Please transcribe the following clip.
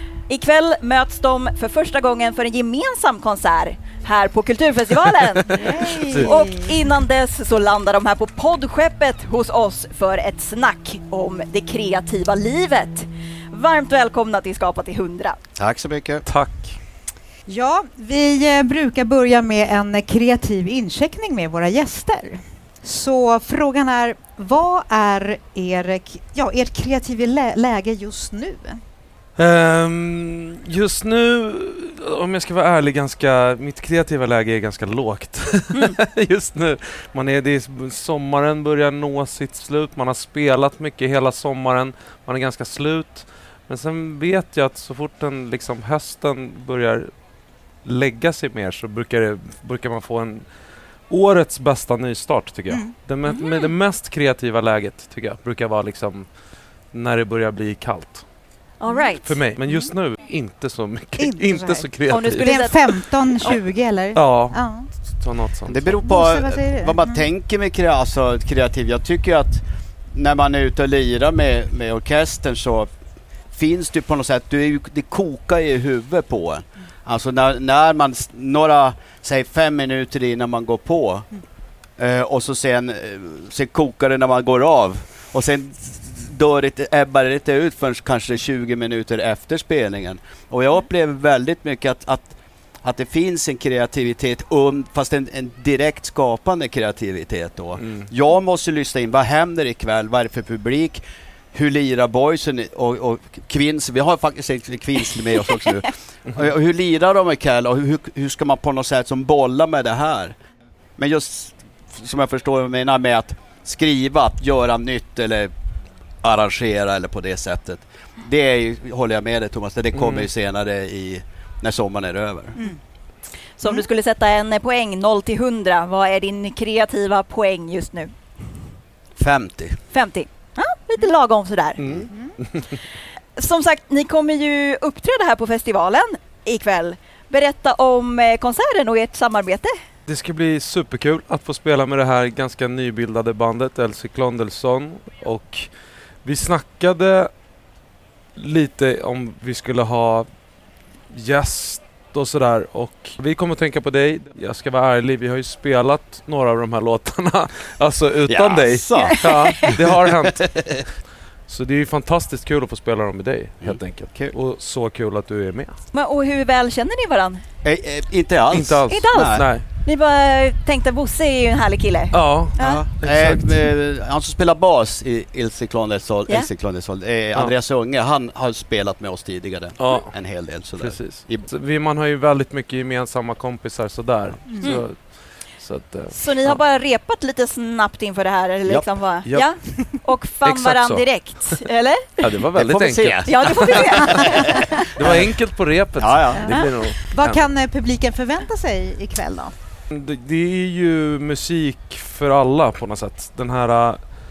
Ikväll möts de för första gången för en gemensam konsert här på Kulturfestivalen. Och innan dess så landar de här på poddskeppet hos oss för ett snack om det kreativa livet. Varmt välkomna till Skapa till 100. Tack så mycket. Tack. Ja, vi eh, brukar börja med en kreativ incheckning med våra gäster. Så frågan är, vad är er, ja, ert kreativa lä- läge just nu? Ehm, just nu, om jag ska vara ärlig, ganska, mitt kreativa läge är ganska lågt. just nu. Man är, det är, sommaren börjar nå sitt slut, man har spelat mycket hela sommaren, man är ganska slut. Men sen vet jag att så fort den, liksom, hösten börjar lägga sig mer så brukar, det, brukar man få en årets bästa nystart tycker jag. Mm. Det, med, med det mest kreativa läget tycker jag brukar vara liksom när det börjar bli kallt. All right. För mig. Men just nu, inte så mycket. Inte Inte, så kreativt. Det är en 15, 20 eller? Ja, Ja. så något sånt. Det beror på Bosse, vad vad man Mm. tänker med kre- alltså, kreativ. Jag tycker att när man är ute och lirar med, med orkestern så finns det på något sätt, du är ju, det kokar i huvudet på en. Alltså när, när man, några, säg fem minuter innan man går på eh, och så sen, eh, sen kokar det när man går av och sen dör det, ebbar det inte ut förrän kanske 20 minuter efter spelningen. Och jag upplever väldigt mycket att, att att det finns en kreativitet, um, fast en, en direkt skapande kreativitet då. Mm. Jag måste lyssna in, vad händer ikväll? Vad är det för publik? Hur lirar boysen och, och Kvins? Vi har faktiskt Kvins med oss också nu. Och, hur lirar de ikväll och hur, hur ska man på något sätt som bolla med det här? Men just som jag förstår jag menar med att skriva, att göra nytt eller arrangera eller på det sättet. Det är håller jag med dig Thomas, det kommer Mm. ju senare i när sommaren är över. Mm. Så om du skulle sätta en poäng 0 till 100, vad är din kreativa poäng just nu? 50. 50. Ja, lite lagom sådär. Mm. Som sagt, ni kommer ju uppträda här på festivalen ikväll. Berätta om eh, konserten och ert samarbete. Det ska bli superkul att få spela med det här ganska nybildade bandet Elsie Klondelsson och vi snackade lite om vi skulle ha gäst och sådär och vi kommer att tänka på dig. Jag ska vara ärlig, vi har ju spelat några av de här låtarna, alltså utan dig. Ja, det har hänt. Så det är ju fantastiskt kul att få spela dem med dig helt enkelt. Kul. Och så kul att du är med. Men, och hur väl känner ni varann? Eh, eh, inte alls. Inte alls. Inte alls? Nej. Nej. Ni bara tänkte Bosse är ju en härlig kille. Ja, Ja. Ja. Exakt. Eh, han som spelar bas i Ilse Klondelsol, Ja. Ilse Klondelsol, eh, Andreas Unge, han har spelat med oss tidigare. ja. En hel del sådär. Precis. I- Så vi, man har ju väldigt mycket gemensamma kompisar sådär. Mm. Så, så att, eh, Så ni har Ja. bara repat lite snabbt inför det här? Eller liksom bara, Japp. Ja? Och fann så. direkt, eller? ja, det var Det väldigt se. enkelt. Ja, det får vi se. Det var enkelt på repet. Ja, ja. Det blir nog. Vad Ja. kan eh, publiken förvänta sig ikväll då? Det, är ju musik för alla på något sätt. Den här eh,